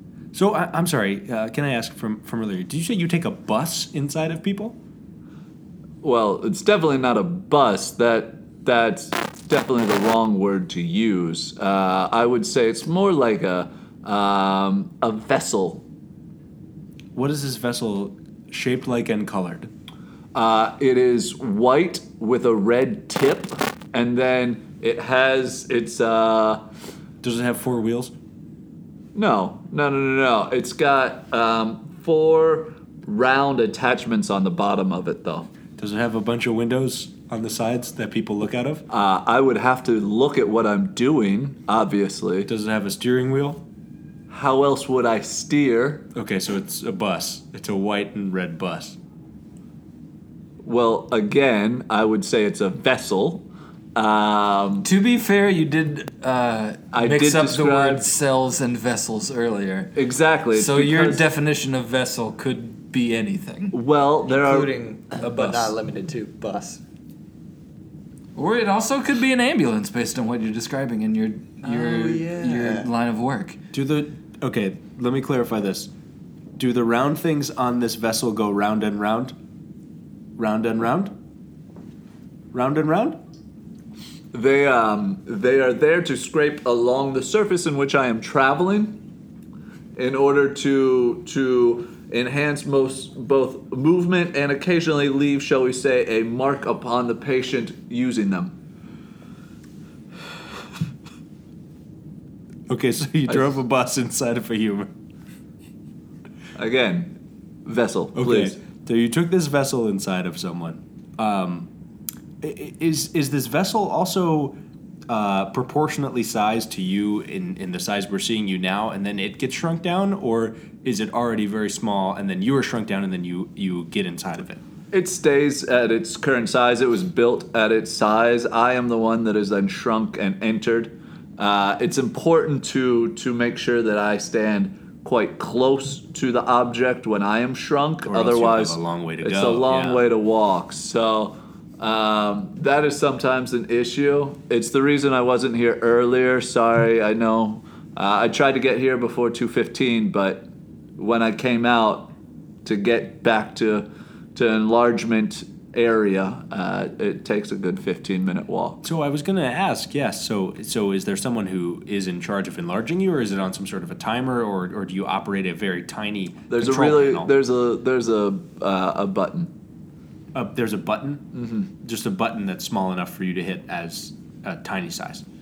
So I, I'm sorry. Uh, can I ask from from earlier? Did you say you take a bus inside of people? Well, it's definitely not a bus. That that's definitely the wrong word to use. Uh, I would say it's more like a um, a vessel. What is this vessel shaped like and colored? Uh, it is white with a red tip, and then it has its uh, Does it have four wheels? no, no, no, no, no. It's got um, four round attachments on the bottom of it, though. Does it have a bunch of windows on the sides that people look out of? Uh, I would have to look at what I'm doing, obviously. Does it have a steering wheel? How else would I steer? Okay, so it's a bus. It's a white and red bus. Well, again, I would say it's a vessel. Um, to be fair, you did uh, I mix did up the describe- word cells and vessels earlier. exactly. it's So your because- definition of vessel could be anything, well, there are including a but bus. not limited to bus. or it also could be an ambulance based on what you're describing in your your yeah. your line of work. Do the okay? Let me clarify this. Do the round things on this vessel go round and round? Round and round? Round and round? They um they are there to scrape along the surface in which I am traveling in order to to enhance most both movement and occasionally leave, shall we say, a mark upon the patient using them. Okay, so you drove a bus inside of a human. Again, vessel, Okay. please. So you took this vessel inside of someone. Um, i- i- is is this vessel also uh, proportionately sized to you in, in the size we're seeing you now, and then it gets shrunk down, or is it already very small, and then you are shrunk down, and then you you get inside of it? It stays at its current size. It was built at its size. I am the one that is then shrunk and entered. Uh, it's important to to make sure that I stand quite close to the object when I am shrunk. Or else you have Otherwise, a long way to it's go, a long yeah. way to walk. So um, that is sometimes an issue. It's the reason I wasn't here earlier. Sorry, I know. Uh, I tried to get here before 2:15, but when I came out to get back to to enlargement area, uh, it takes a good 15 minute walk. So I was going to ask, yes. So so is there someone who is in charge of enlarging you, or is it on some sort of a timer, or or do you operate a very tiny? There's a control really panel? there's a there's a uh, a button. Uh, there's a button, mm-hmm. just a button that's small enough for you to hit as a tiny size.